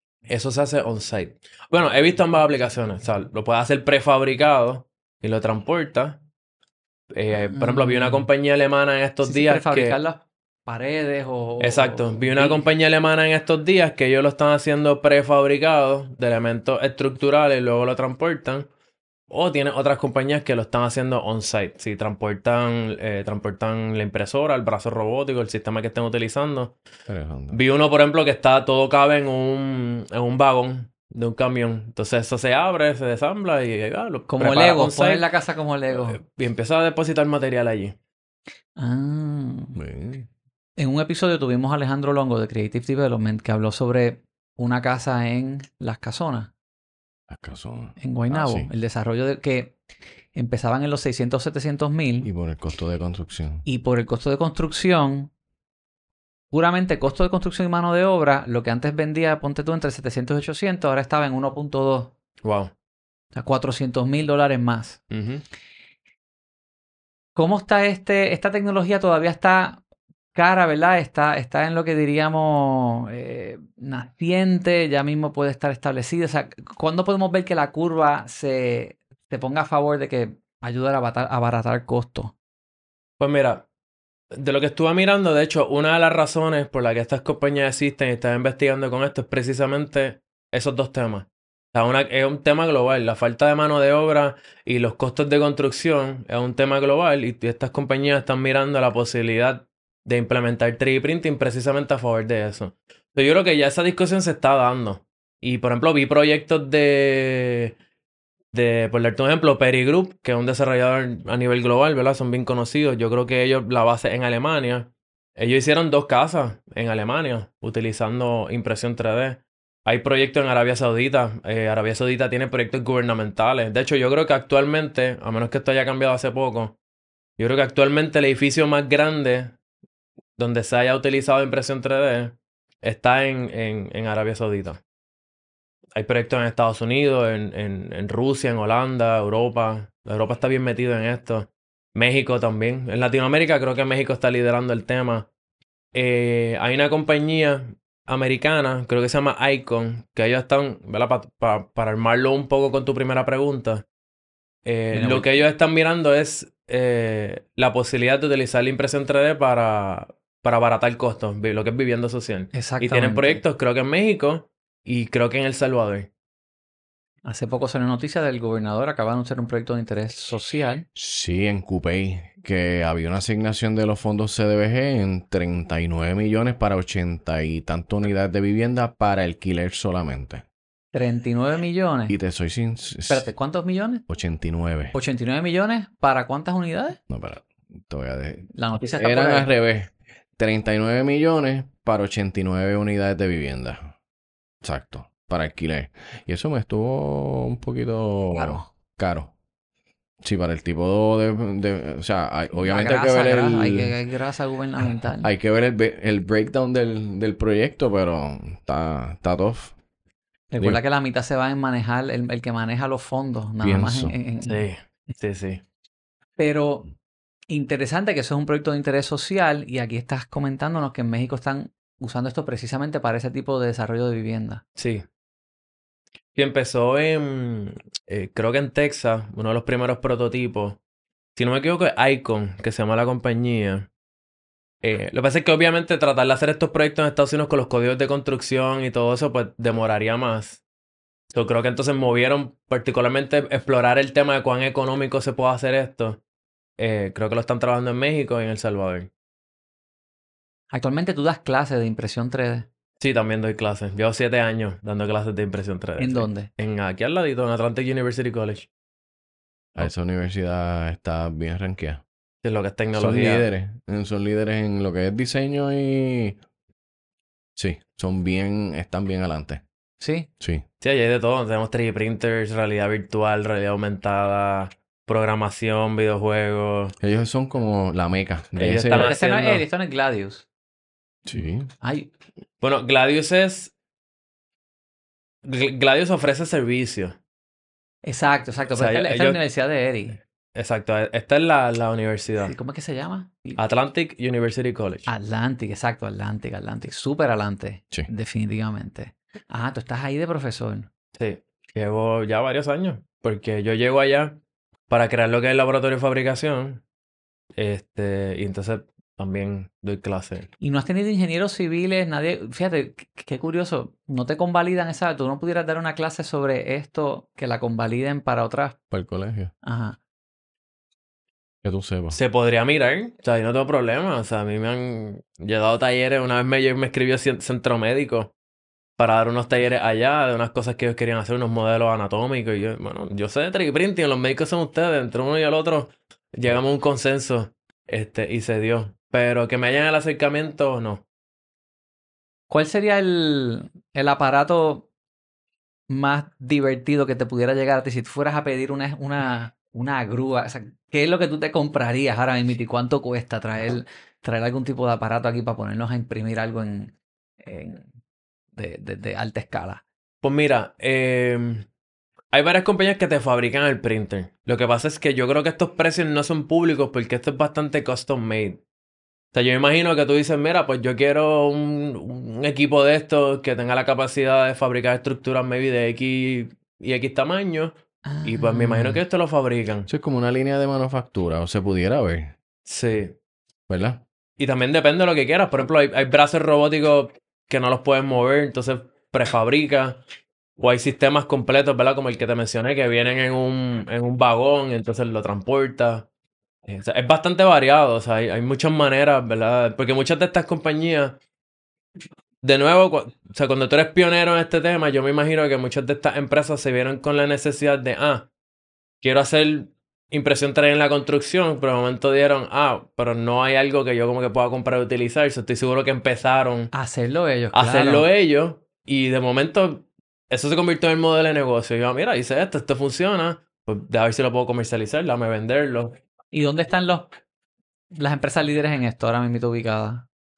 Eso se hace on-site. Bueno, he visto ambas aplicaciones. O sea, lo puedes hacer prefabricado y lo transporta. Eh, por ejemplo, vi una Mm. compañía alemana en estos Sí, días que... fabricar las paredes o... Exacto. Vi una compañía alemana en estos días que ellos lo están haciendo prefabricado de elementos estructurales y luego lo transportan. O tiene otras compañías que lo están haciendo on-site. Si transportan, eh, transportan la impresora, el brazo robótico, el sistema que estén utilizando. Vi uno, por ejemplo, que está todo cabe en un, en un vagón de un camión. Entonces eso se abre, se desambla y ah, lo Como Lego, poner la casa como Lego. eh, Y empieza a depositar material allí. Ah. Bien. En un episodio tuvimos a Alejandro Longo de Creative Development que habló sobre una casa en Las Casonas, Las casas. en Guaynabo. Ah, sí. El desarrollo de que empezaban en los 600, 700 mil Y por el costo de construcción. y por el costo de construcción, puramente costo de construcción y mano de obra, lo que antes vendía, ponte tú, entre 700 y 800, ahora estaba en 1.2, Wow. o sea, 400 mil dólares más. ¿Cómo está este, esta tecnología? Todavía está cara, ¿verdad? Está, está en lo que diríamos eh, naciente, ya mismo puede estar establecida. O sea, ¿cuándo podemos ver que la curva se, se ponga a favor de que ayuda a abaratar, abaratar costos? Pues mira, de lo que estuve mirando, de hecho, una de las razones por las que estas compañías existen y están investigando con esto es precisamente esos dos temas. O sea, es un tema global. La falta de mano de obra y los costos de construcción es un tema global y estas compañías están mirando la posibilidad de implementar 3D printing precisamente a favor de eso. Yo creo que ya esa discusión se está dando. Y por ejemplo, vi proyectos de, de por darte un ejemplo, Peri Group, que es un desarrollador a nivel global, ¿verdad? Son bien conocidos. Yo creo que ellos, la base en Alemania, ellos hicieron dos casas en Alemania utilizando impresión 3D. Hay proyectos en Arabia Saudita. Eh, Arabia Saudita tiene proyectos gubernamentales. De hecho, yo creo que actualmente, a menos que esto haya cambiado hace poco, yo creo que actualmente el edificio más grande donde se haya utilizado impresión 3D está en, en, en Arabia Saudita. Hay proyectos en Estados Unidos, en, en, en Rusia, en Holanda, Europa. Europa está bien metido en esto. México también. En Latinoamérica creo que México está liderando el tema. Eh, hay una compañía americana, creo que se llama Icon, que ellos están, ¿verdad? Pa- pa- para armarlo un poco con tu primera pregunta. Eh, Mira, lo que ellos están mirando es eh, la posibilidad de utilizar la impresión 3D para, para abaratar costos, lo que es vivienda social. Y Exactamente. tienen proyectos, creo que en México y creo que en El Salvador. Hace poco salió noticia del gobernador, acaba de anunciar un proyecto de interés social. Sí, en Cupey, que había una asignación de los fondos CDBG en 39 millones para 80 y tantas unidades de vivienda para alquiler solamente. 39 millones. Y te soy sin... Espérate, ¿cuántos millones? 89. 89 millones para cuántas unidades? No, espera. Te voy a de- La noticia está Eran por ahí. al revés. 39 millones para 89 unidades de vivienda. Exacto. para alquiler. Y eso me estuvo un poquito Claro. caro. Sí, para el tipo de... de- o sea, hay- obviamente hay que ver grasa, el... hay, que- hay grasa gubernamental. Hay que ver el, el breakdown del, del proyecto, pero está, está tough. Recuerda digo- que la mitad se va en manejar, el, el que maneja los fondos, nada más en- Pienso. en- en- Sí, sí, sí. Pero interesante que eso es un proyecto de interés social y aquí estás comentándonos que en México están usando esto precisamente para ese tipo de desarrollo de vivienda. Sí. Y empezó en, eh, creo que en Texas, uno de los primeros prototipos. Si no me equivoco, es Icon, que se llama la compañía. Eh, lo que pasa es que obviamente tratar de hacer estos proyectos en Estados Unidos con los códigos de construcción y todo eso, pues demoraría más. Yo creo que entonces movieron particularmente explorar el tema de cuán económico se puede hacer esto. Eh, creo que lo están trabajando en México y en El Salvador. Actualmente tú das clases de impresión 3D. Sí, también doy clases. Llevo siete años dando clases de impresión 3D. ¿En sí. dónde? En aquí al ladito, en Atlantic University College. A esa universidad está bien rankeada. Es lo que es Son tecnología. líderes. eh, Son líderes en lo que es diseño y... Sí, son bien... Están bien adelante. Sí. Sí. Sí, hay de todo. Tenemos 3D printers, realidad virtual, realidad aumentada, programación, videojuegos. Ellos son como la meca de Ellos ese... están Este no es no es Gladius. Sí. Ay, Bueno, Gladius es. Gl- Gladius ofrece servicios. exacto, exacto. O sea, Pero esta, esta es la Universidad de Eddie. Exacto. Esta es la, la universidad. Sí, ¿Cómo es que se llama? Atlantic University College. Atlantic, exacto, Atlantic, Atlantic. Súper adelante. Sí. Definitivamente. Ah, tú estás ahí de profesor. Sí. Llevo ya varios años. Porque yo llego allá para crear lo que es el laboratorio de fabricación. Este. Y entonces también doy clases. Y no has tenido ingenieros civiles, nadie. Fíjate, qué, curioso. No te convalidan esa. Tú no pudieras dar una clase sobre esto que la convaliden para otras. Para el colegio. Ajá. Que tú sepas. Se podría mirar, o sea, yo no tengo problema. O sea, a mí me han llegado talleres. Una vez me, me escribió Centro Médico para dar unos talleres allá de unas cosas que ellos querían hacer, unos modelos anatómicos. Y yo, bueno, yo sé de 3D printing, los médicos son ustedes. Entre uno y el otro llegamos a un consenso este, y se dio. Pero que me hayan el acercamiento, no. ¿Cuál sería el, el aparato más divertido que te pudiera llegar a ti si tú fueras a pedir una, una, una grúa? O sea, ¿qué es lo que tú te comprarías ahora mismo y cuánto cuesta traer, traer algún tipo de aparato aquí para ponernos a imprimir algo en, en- de, de- de alta escala? Pues mira, eh, hay varias compañías que te fabrican el printer. Lo que pasa es que yo creo que estos precios no son públicos porque esto es bastante custom made. O sea, yo imagino que tú dices, mira, pues yo quiero un, un equipo de estos que tenga la capacidad de fabricar estructuras maybe de X y X tamaño. Y pues me imagino que Ah, esto lo fabrican. Eso es como una línea de manufactura, o se pudiera ver, Sí. ¿verdad? Y también depende de lo que quieras. Por ejemplo, hay, hay brazos robóticos que no los pueden mover, entonces prefabrica. O hay sistemas completos, ¿verdad? Como el que te mencioné, que vienen en un, en un vagón entonces lo transporta. Eh, es bastante variado, o sea, hay, hay muchas maneras, ¿verdad? Porque muchas de estas compañías, de nuevo, o sea, cuando tú eres pionero en este tema, yo me imagino que muchas de estas empresas se vieron con la necesidad de, ah, quiero hacer impresión 3D en la construcción, pero de momento dieron, ah, pero no hay algo que yo como que pueda comprar y utilizar. So, estoy seguro que empezaron Hacerlo ellos, a claro. hacerlo ellos y de momento eso se convirtió en el modelo de negocio. Y yo, mira, hice esto, esto funciona, pues a ver si lo puedo comercializar, dame venderlo. ¿Y dónde están los, las empresas líderes en esto ahora mismo ubicadas?